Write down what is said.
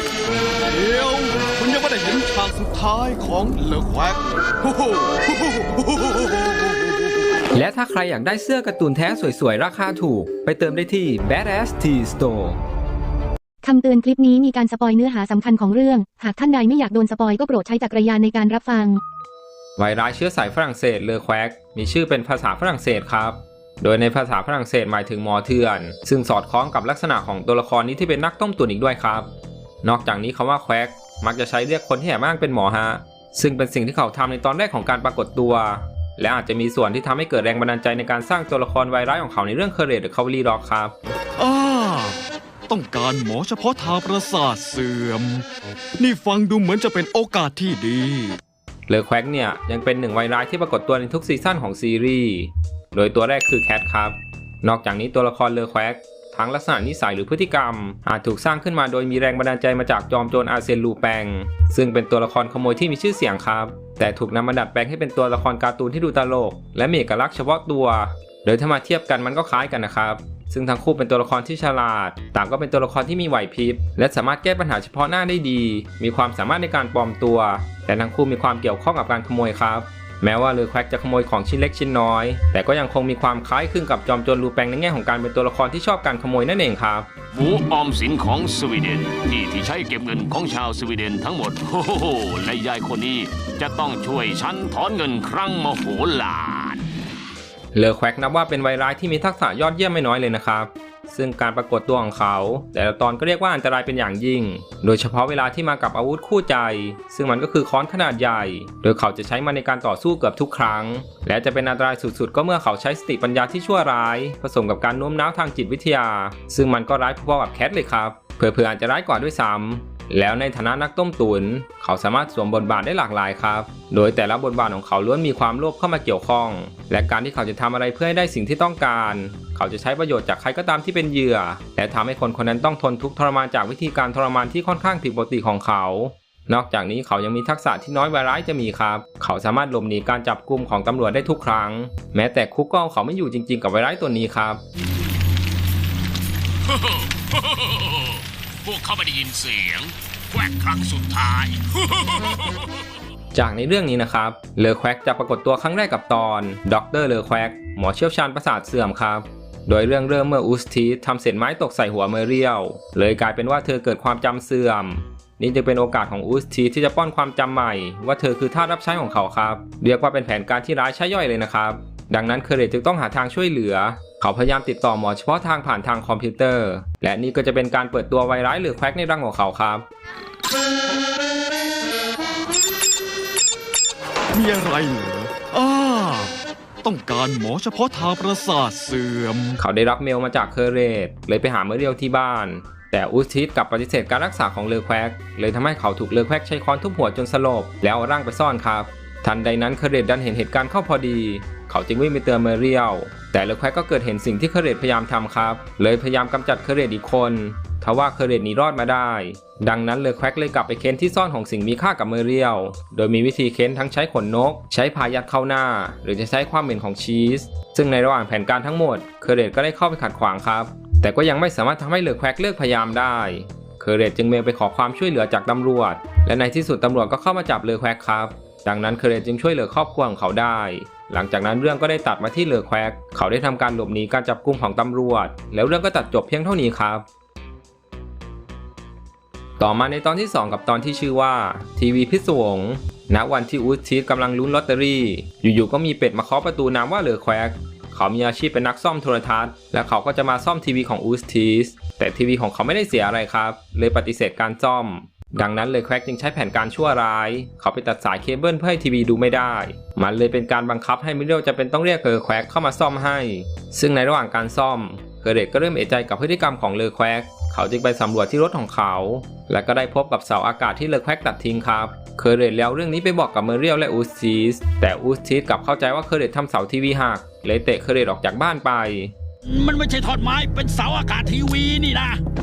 สุดท้ายของเลอแควกโอ้โหและถ้าใครอยากได้เสื้อการ์ตูนแท้สวยๆ ราคาถูก ไปเติมได้ที่ Badass T Store คำเตือนคลิปนี้มีการสปอยเนื้อหาสำคัญของเรื่อง หากท่านใดไม่อยากโดนสปอยก็โปรดใช้จักรยานในการรับฟัง ไวร้ายเชื้อสายฝรั่งเศสเลอแควกมีชื่อเป็นภาษาฝรั่งเศสครับ โดยในภาษาฝรั่งเศสหมายถึงหมอเถื่อน ซึ่งสอดคล้องกับลักษณะของตัวละครนี้ที่เป็นนักต้มตุ๋นอีกด้วยครับ นอกจากนี้คำว่าแควก มักจะใช้เรียกคนที่แอบอ้างเป็นหมอฮะ ซึ่งเป็นสิ่งที่เขาทำในตอนแรกของการปรากฏตัว และอาจจะมีส่วนที่ทำให้เกิดแรงบันดาลใจในการสร้างตัวละครไวร้ายของเขาในเรื่อง Courage the Cowardly Dog ครับอ่าต้องการหมอเฉพาะทางประสาทเสื่อม นี่ฟังดูเหมือนจะเป็นโอกาสที่ดีเลอแควกเนี่ยยังเป็นหนึ่งไวร้ายที่ปรากฏตัวในทุกซีซั่นของซีรีส์ โดยตัวแรกคือแคทครับ นอกจากนี้ตัวละครเลอแควก ทั้งลักษณะนิสัยหรือพฤติกรรม อาจถูกสร้างขึ้นมาโดยมีแรงบันดาลใจมาจากจอมโจรอาเซนลูแปง ซึ่งเป็นตัวละครขโมยที่มีชื่อเสียงครับ แต่ถูกนำมาดัดแปลงให้เป็นตัวละครการ์ตูนที่ดูตลก และมีเอกลักษณ์เฉพาะตัว โดยถ้ามาเทียบกันมันก็คล้ายกันนะครับซึ่งทั้งคู่เป็นตัวละครที่ฉลาด ต่างก็เป็นตัวละครที่มีไหวพริบ และสามารถแก้ปัญหาเฉพาะหน้าได้ดี มีความสามารถในการปลอมตัว แต่ทั้งคู่มีความเกี่ยวข้องกับการขโมยครับ แม้ว่าเลอแควกจะขโมยของชิ้นเล็กชิ้นน้อย แต่ก็ยังคงมีความคล้ายคลึงกับจอมโจรลูแปงในแง่ของการเป็นตัวละครที่ชอบการขโมยนั่นเองครับหมูออมสินของสวีเดน ที่ที่ใช้เก็บเงินของชาวสวีเดนทั้งหมดโอ้โหและยายคนนี้จะต้องช่วยฉันถอนเงินครั้งมโหฬารเลอแควกนับว่าเป็นไวร้ายที่มีทักษะยอดเยี่ยมไม่น้อยเลยนะครับ ซึ่งการปรากฏตัวของเขา แต่ละตอนก็เรียกว่าอันตรายเป็นอย่างยิ่ง โดยเฉพาะเวลาที่มากับอาวุธคู่ใจ ซึ่งมันก็คือค้อนขนาดใหญ่ โดยเขาจะใช้มันในการต่อสู้เกือบทุกครั้ง และจะเป็นอันตรายสุดๆ ก็เมื่อเขาใช้สติปัญญาที่ชั่วร้าย ผสมกับการโน้มน้าวทางจิตวิทยา ซึ่งมันก็ร้ายพอๆกับแคทเลยครับเผื่อๆอาจจะร้ายกว่าด้วยซ้ำ แล้วในฐานะนักต้มตุน เขาสามารถสวมบทบาทได้หลากหลายครับ โดยแต่ละบทบาทของเขาล้วนมีความโลภเข้ามาเกี่ยวข้อง และการที่เขาจะทำอะไรเพื่อให้ได้สิ่งที่ต้องการ เขาจะใช้ประโยชน์จากใครก็ตามที่เป็นเหยื่อ และทำให้คนคนนั้นต้องทนทุกข์ทรมานจากวิธีการทรมานที่ค่อนข้างผิดปกติของเขานอกจากนี้เขายังมีทักษะที่น้อยไวร้ายจะมีครับ เขาสามารถหลบหนีการจับกลุ่มของตำรวจได้ทุกครั้ง แม้แต่คุกก็เอาเขาไม่อยู่จริงๆกับไวร้ายตัวนี้ครับ พวกเขาไม่ได้ยินเสียงแควกครั้งสุดท้าย จากในเรื่องนี้นะครับ เลอแควกจะปรากฏตัวครั้งแรกกับตอนด็อกเตอร์เลอแควกหมอเชี่ยวชาญประสาทเสื่อมครับ โดยเรื่องเริ่มเมื่ออุสทีทำเศษไม้ตกใส่หัวเมเรียลเลยกลายเป็นว่าเธอเกิดความจำเสื่อม นี่จึงเป็นโอกาสของอุสทีที่จะป้อนความจำใหม่ ว่าเธอคือทาสรับใช้ของเขาครับ เรียกว่าเป็นแผนการที่ร้ายใช่ย่อยเลยนะครับ ดังนั้นเคเรตจึงต้องหาทางช่วยเหลือ เขาพยายามติดต่อหมอเฉพาะทางผ่านทางคอมพิวเตอร์ และนี่ก็จะเป็นการเปิดตัวไวร้ายหรือแควกในร่างของเขาครับมีอะไรเหรออ่าต้องการหมอเฉพาะทางประสาทเสื่อม เขาได้รับเมลมาจากเคอร์เรตเลยไปหาเมอเรียลที่บ้าน แต่อุสทิสกลับปฏิเสธการรักษาของเลอแควก เลยทำให้เขาถูกเลอแควกใช้ค้อนทุบหัวจนสลบ แล้วเอาร่างไปซ่อนครับ ทันใดนั้นเคอร์เรตดันเห็นเหตุการณ์เข้าพอดี เขาจึงวิ่งไปเตือนเมเรียล แต่เลอแควกก็เกิดเห็นสิ่งที่เครเรตพยายามทำครับ เลยพยายามกำจัดเครเรตอีกคนทว่าเครเรตหนีรอดมาได้ ดังนั้นเลอแควกเลยกลับไปเค้นที่ซ่อนของสิ่งมีค่ากับเมเรียล โดยมีวิธีเค้นทั้งใช้ขนนก ใช้พายัดเข้าหน้า หรือจะใช้ความเหม็นของชีส ซึ่งในระหว่างแผนการทั้งหมด เครเรตก็ได้เข้าไปขัดขวางครับ แต่ก็ยังไม่สามารถทำให้เลอแควกเลิกพยายามได้เครเรตจึงเมลไปขอความช่วยเหลือจากตำรวจ และในที่สุดตำรวจก็เข้ามาจับเลอแควกครับ ดังนั้นเครเรตจึงช่วยเหลือครอบครัวของเขาได้ หลังจากนั้นเรื่องก็ได้ตัดมาที่เลอแควกเขาได้ทำการหลบหนีการจับกุมของตำรวจ แล้วเรื่องก็ตัดจบเพียงเท่านี้ครับ ต่อมาในตอนที่ 2 กับตอนที่ชื่อว่า ทีวีพิศวงณวันที่อูสทีสกำลังลุ้นลอตเตอรี่ อยู่ๆก็มีเป็ดมาเคาะประตูนามว่าเลอแควกเขามีอาชีพเป็นนักซ่อมโทรทัศน์ และเขาก็จะมาซ่อมทีวีของอูสทีสแต่ทีวีของเขาไม่ได้เสียอะไรครับ เลยปฏิเสธการซ่อม ดังนั้นเลยแควกจึงใช้แผนการชั่วร้าย เขาไปตัดสายเคเบิลเพื่อให้ทีวีดูไม่ได้ มันเลยเป็นการบังคับให้มิเรียลจะเป็นต้องเรียกเลอแควกเข้ามาซ่อมให้ ซึ่งในระหว่างการซ่อมเคอร์เรตก็เริ่มเอะใจกับพฤติกรรมของเลอแควกเขาจึงไปสำรวจที่รถของเขา และก็ได้พบกับเสาอากาศที่เลอแควกตัดทิ้งครับเคอร์เรตแล้วเรื่องนี้ไปบอกกับเมเรียลและอูสทีสแต่อูสทีสกลับเข้าใจว่าเคอร์เรตทำเสาทีวีหักเลยเตะเคอร์เรตออกจากบ้านไป มันไม่ใช่ทอดไม้เป็นเสาอากาศทีวีนี่นะ